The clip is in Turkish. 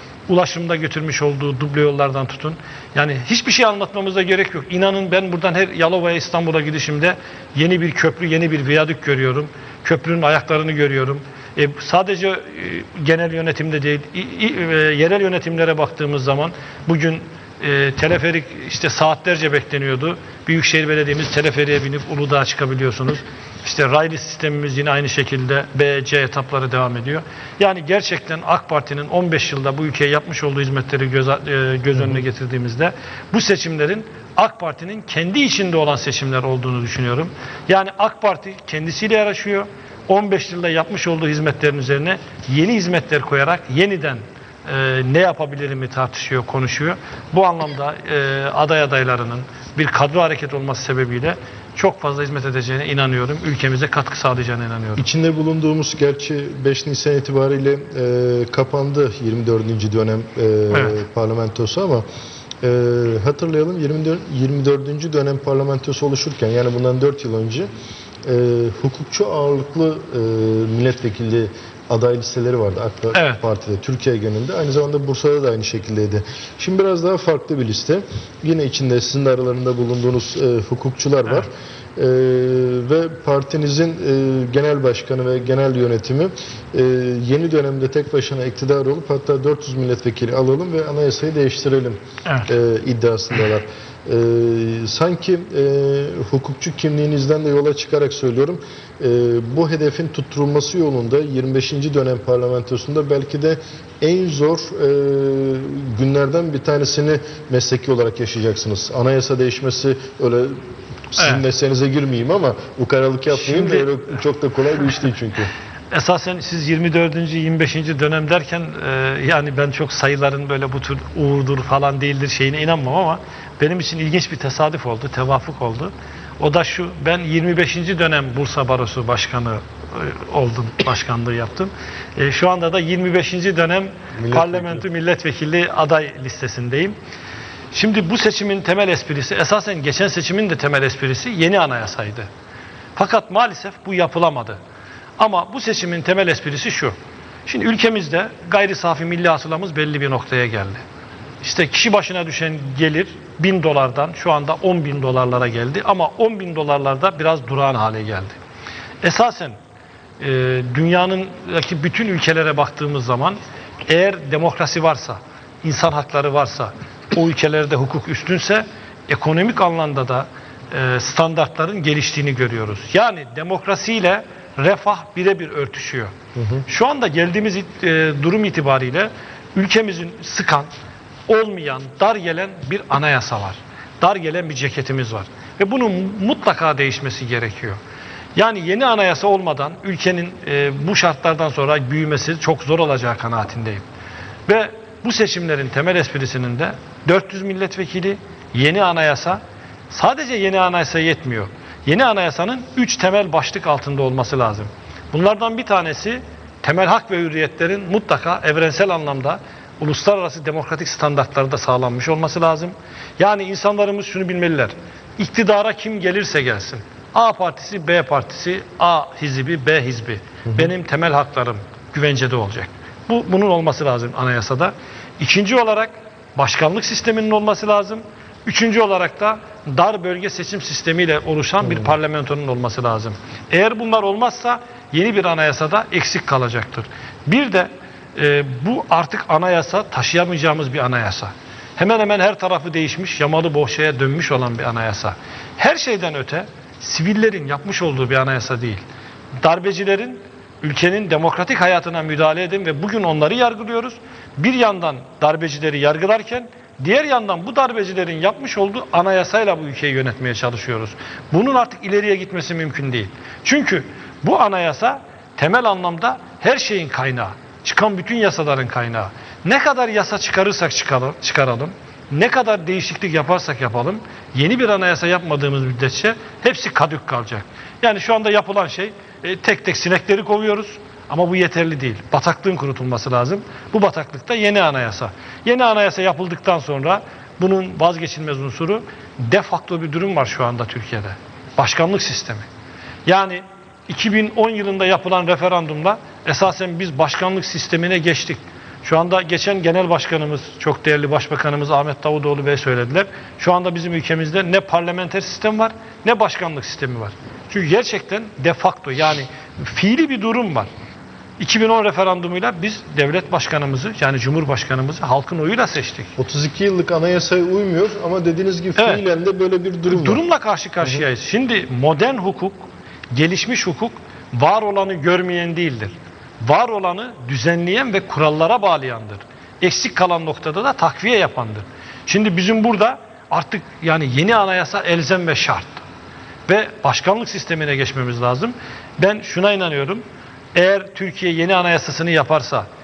ulaşımda götürmüş olduğu duble yollardan tutun. Yani hiçbir şey anlatmamıza gerek yok. İnanın ben buradan her Yalova'ya İstanbul'a gidişimde yeni bir köprü, yeni bir viyadük görüyorum. Köprünün ayaklarını görüyorum. E, sadece e, genel yönetimde değil, i- i- e, yerel yönetimlere baktığımız zaman bugün e, teleferik işte saatlerce bekleniyordu. Büyükşehir Belediye'miz teleferiğe binip Uludağ'a çıkabiliyorsunuz. İşte raylı sistemimiz yine aynı şekilde B, C etapları devam ediyor. Yani gerçekten AK Parti'nin 15 yılda bu ülkeye yapmış olduğu hizmetleri göz, e, göz önüne getirdiğimizde bu seçimlerin AK Parti'nin kendi içinde olan seçimler olduğunu düşünüyorum. Yani AK Parti kendisiyle yarışıyor. 15 yılda yapmış olduğu hizmetlerin üzerine yeni hizmetler koyarak yeniden e, ne yapabilirimi tartışıyor, konuşuyor. Bu anlamda e, aday adaylarının bir kadro hareket olması sebebiyle çok fazla hizmet edeceğine inanıyorum. Ülkemize katkı sağlayacağına inanıyorum. İçinde bulunduğumuz gerçi 5 Nisan itibariyle e, kapandı 24. dönem e, Evet. parlamentosu ama e, hatırlayalım 24, 24. dönem parlamentosu oluşurken yani bundan 4 yıl önce e, hukukçu ağırlıklı e, milletvekili aday listeleri vardı AK Evet. Parti'de Türkiye genelinde. Aynı zamanda Bursa'da da aynı şekildeydi. Şimdi biraz daha farklı bir liste. Yine içinde sizin aralarında bulunduğunuz e, hukukçular var. E, ve partinizin e, genel başkanı ve genel yönetimi e, yeni dönemde tek başına iktidar olup hatta 400 milletvekili alalım ve anayasayı değiştirelim Evet. e, iddiasındalar. E, sanki e, hukukçu kimliğinizden de yola çıkarak söylüyorum. E, bu hedefin tutturulması yolunda 25. dönem parlamentosunda belki de en zor e, günlerden bir tanesini mesleki olarak yaşayacaksınız. Anayasa değişmesi öyle sizin Evet. mesleğinize girmeyeyim ama ukaralık yapmayayım da Şimdi- öyle çok da kolay bir iş değil çünkü. Esasen siz 24. 25. dönem derken e, yani ben çok sayıların böyle bu tür uğurdur falan değildir şeyine inanmam ama benim için ilginç bir tesadüf oldu, tevafuk oldu. O da şu, ben 25. dönem Bursa Barosu Başkanı e, oldum, başkanlığı yaptım. E, şu anda da 25. dönem Milletvekili. parlamento milletvekili aday listesindeyim. Şimdi bu seçimin temel esprisi, esasen geçen seçimin de temel esprisi yeni anayasaydı. Fakat maalesef bu yapılamadı. Ama bu seçimin temel esprisi şu. Şimdi ülkemizde gayri safi milli hasılamız belli bir noktaya geldi. İşte kişi başına düşen gelir 1000 dolardan şu anda 10 bin dolarlara geldi. Ama 10 bin dolarlarda biraz durağan hale geldi. Esasen e, dünyanındaki bütün ülkelere baktığımız zaman eğer demokrasi varsa, insan hakları varsa, o ülkelerde hukuk üstünse ekonomik anlamda da e, standartların geliştiğini görüyoruz. Yani demokrasiyle refah birebir örtüşüyor. Şu anda geldiğimiz it- e, durum itibariyle ülkemizin sıkan, olmayan, dar gelen bir anayasa var. Dar gelen bir ceketimiz var. Ve bunun mutlaka değişmesi gerekiyor. Yani yeni anayasa olmadan ülkenin e, bu şartlardan sonra büyümesi çok zor olacağı kanaatindeyim. Ve bu seçimlerin temel esprisinin de 400 milletvekili, yeni anayasa, sadece yeni anayasa yetmiyor. Yeni anayasanın 3 temel başlık altında olması lazım. Bunlardan bir tanesi temel hak ve hürriyetlerin mutlaka evrensel anlamda uluslararası demokratik standartlarda sağlanmış olması lazım. Yani insanlarımız şunu bilmeliler. İktidara kim gelirse gelsin. A partisi, B partisi, A hizbi, B hizbi. Benim temel haklarım güvencede olacak. Bu bunun olması lazım anayasada. İkinci olarak başkanlık sisteminin olması lazım. Üçüncü olarak da dar bölge seçim sistemiyle oluşan bir parlamentonun olması lazım. Eğer bunlar olmazsa yeni bir anayasada eksik kalacaktır. Bir de e, bu artık anayasa taşıyamayacağımız bir anayasa. Hemen hemen her tarafı değişmiş, yamalı bohçaya dönmüş olan bir anayasa. Her şeyden öte sivillerin yapmış olduğu bir anayasa değil. Darbecilerin ülkenin demokratik hayatına müdahale edin ve bugün onları yargılıyoruz. Bir yandan darbecileri yargılarken diğer yandan bu darbecilerin yapmış olduğu anayasayla bu ülkeyi yönetmeye çalışıyoruz. Bunun artık ileriye gitmesi mümkün değil. Çünkü bu anayasa temel anlamda her şeyin kaynağı. Çıkan bütün yasaların kaynağı. Ne kadar yasa çıkarırsak çıkaralım, ne kadar değişiklik yaparsak yapalım, yeni bir anayasa yapmadığımız müddetçe hepsi kadük kalacak. Yani şu anda yapılan şey e, tek tek sinekleri kovuyoruz ama bu yeterli değil. Bataklığın kurutulması lazım. Bu bataklıkta yeni anayasa. Yeni anayasa yapıldıktan sonra bunun vazgeçilmez unsuru de facto bir durum var şu anda Türkiye'de. Başkanlık sistemi. Yani 2010 yılında yapılan referandumla esasen biz başkanlık sistemine geçtik. Şu anda geçen genel başkanımız, çok değerli başbakanımız Ahmet Davutoğlu Bey söylediler. Şu anda bizim ülkemizde ne parlamenter sistem var ne başkanlık sistemi var. Çünkü gerçekten de facto yani fiili bir durum var. 2010 referandumuyla biz devlet başkanımızı yani cumhurbaşkanımızı halkın oyuyla seçtik. 32 yıllık anayasaya uymuyor ama dediğiniz gibi Evet. fiilen de böyle bir durum var. Durumla karşı karşıyayız. Şimdi modern hukuk, gelişmiş hukuk var olanı görmeyen değildir. Var olanı düzenleyen ve kurallara bağlayandır. Eksik kalan noktada da takviye yapandır. Şimdi bizim burada artık yani yeni anayasa elzem ve şart. Ve başkanlık sistemine geçmemiz lazım. Ben şuna inanıyorum. Eğer Türkiye yeni anayasasını yaparsa